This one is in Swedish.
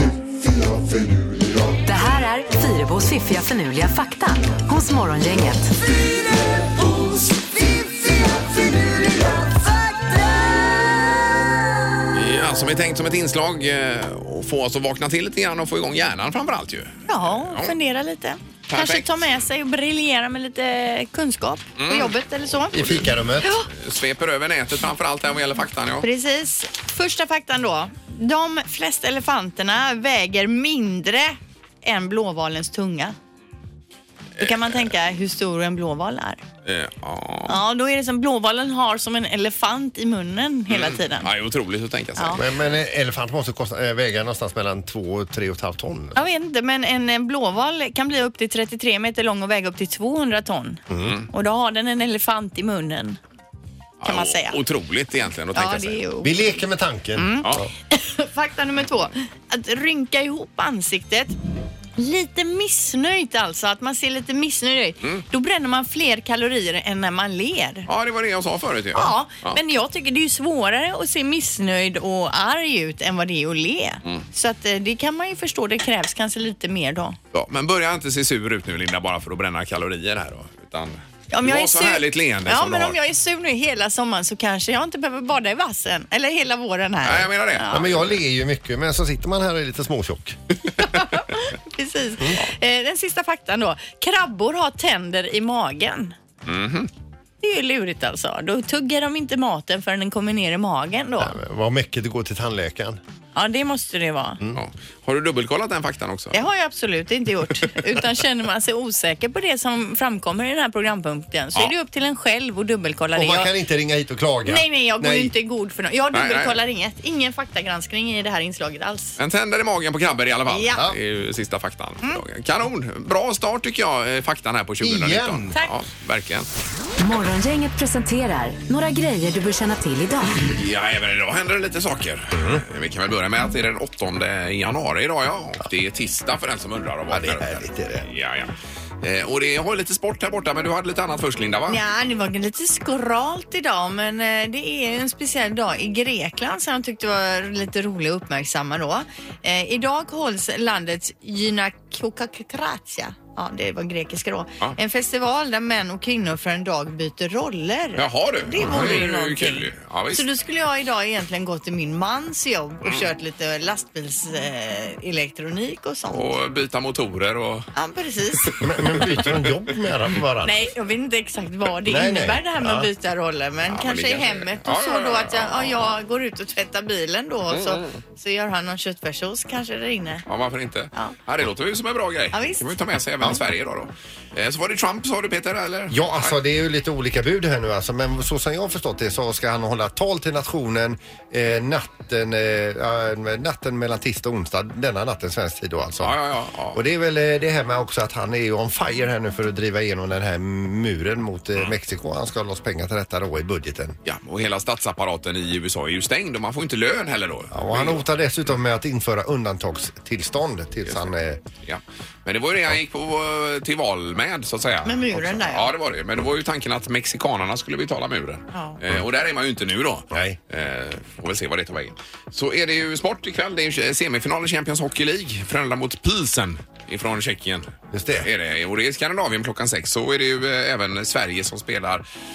Det här är Fyrabos fiffiga förnuliga fakta hos Morgongänget. ja, som är tänkt som ett inslag eh, och få oss att vakna till lite grann och få igång hjärnan framför allt ju. Ja, fundera lite. Kanske ta med sig och briljera med lite kunskap på jobbet eller så. I fikarummet. Ja, Sveper över nätet framför allt här vad gäller faktan. Ja. precis. Första faktan då. De flesta elefanterna väger mindre än blåvalens tunga. Då kan man tänka hur stor en blåval är. Eh, ja. Ja, då är det som blåvalen har som en elefant i munnen hela tiden. Ja, det är otroligt att tänka sig. Ja. Men, men elefant måste kosta, äh, väga någonstans mellan 2 och 3,5 ton. Jag vet inte, men en eh, blåval kan bli upp till 33 meter lång och väga upp till 200 ton. Mm. Och då har den en elefant i munnen, kan man Ja, säga. Otroligt egentligen att Ja, tänka sig. det är Vi leker med tanken. Mm. Ja. Fakta nummer två. Att rynka ihop ansiktet. Lite missnöjt alltså, att man ser lite missnöjd ut. Då bränner man fler kalorier än när man ler. Mm. ja, det var det jag sa förut ju. Ja, men jag tycker det är ju svårare att se missnöjd och arg ut än vad det är att le. Mm. Så att eh, det kan man ju förstå, det krävs kanske lite mer då. Ja, men börja inte se sur ut nu Linda bara för att bränna kalorier här då. Utan Om du jag har är så sur- härligt leende Ja, som men du om har. jag är sur nu hela sommaren så kanske jag inte behöver bada i vassen. Eller hela våren här. Ja, jag menar det. Ja, men jag ler ju mycket men så sitter man här och är lite småtjock. Precis. Mm. Eh, Den sista faktan då. Krabbor har tänder i magen. Mhm. Det är ju lurigt alltså. Då tuggar de inte maten förrän den kommer ner i magen då. Men Vad mycket det går till tandläkaren. Ja, det måste det vara. Mm. Ja. Har du dubbelkollat den faktan också? Det har jag absolut inte gjort. Utan känner man sig osäker på det som framkommer i den här programpunkten så Ja. är det upp till en själv att dubbelkolla det. Och man Jag- kan inte ringa hit och klaga. Nej, nej, jag går ju inte i god för något. Jag Nej, nej. dubbelkollar inget. Ingen faktagranskning i det här inslaget alls. En tänder i magen på krabbor i alla fall. Ja. Mm. Det är ju sista faktan. för dagen. Kanon! Bra start tycker jag, eh, faktan här på 2019. Igen. Tack. Ja, verkligen. Morgongänget presenterar några grejer du bör känna till idag. Ja, även idag händer det lite saker. Mm. Vi kan väl börja med att det är den 8 januari idag ja. Och det är tisdag för den som undrar. om vad det är där uppe. härligt, det är det. Ja, ja. Eh, Och det jag har lite sport här borta men du hade lite annat först Linda va? Ja, det var lite skralt idag men eh, det är ju en speciell dag i Grekland som jag tyckte var lite rolig att uppmärksamma då. Eh, idag hålls landets Gynakokratia, ja det var grekiska då, Ja. en festival där män och kvinnor för en dag byter roller. Jaha du. Det vore är ju någonting. kul ju. Ja, visst. Mm. så då skulle jag idag egentligen gå till min mans jobb och kört lite lastbilselektronik eh, elektronik och sånt. Och byta motorer och... Ja, precis. Men, men byter de jobb med varandra? Nej, jag vet inte exakt vad det Nej, innebär nej. det här med att Ja. byta roller. Men men kanske det i kanske- hemmet och Ja, så ja, ja, då att jag, ja, ja, jag går ut och tvättar bilen då och så, så gör han någon köttfärssås kanske där inne. Ja, varför inte? Ja. Ja. det låter ju som en bra grej. Ja, det visst. kan vi ta med sig även i Sverige idag då. Eh, Så var det Trump sa du Peter, eller? Ja, alltså det är ju lite olika bud här nu alltså, men så som jag har förstått det så ska han hålla tal till nationen eh, natten, eh, eh, natten mellan tisdag och onsdag, denna natten svensk tid då alltså. Ja, ja, ja, ja. Och det är väl eh, det här med också att han är ju on fire här nu för att driva igenom den här muren mot eh, Mm. Mexiko. Han ska ha loss pengar till detta då i budgeten. Ja, och hela statsapparaten i USA är ju stängd och man får inte lön heller då. Ja, och han hotar dessutom med att införa undantagstillstånd tills han... Eh, Ja. Men det var ju det han gick på, eh, till val med så att säga. Med muren Också. där, ja. Ja, det var det. Men det var ju tanken att mexikanerna skulle betala muren. Ja. Eh, och där är man ju inte nu då. Nej. Eh, får väl se vad det tar vägen. Så är det ju sport ikväll. Det är ju semifinal i Champions Hockey League. Frölunda mot Pilsen ifrån Tjeckien. Just det. Är det. Och det är i Skandinavien klockan sex. Så är det ju eh, även Sverige som spelar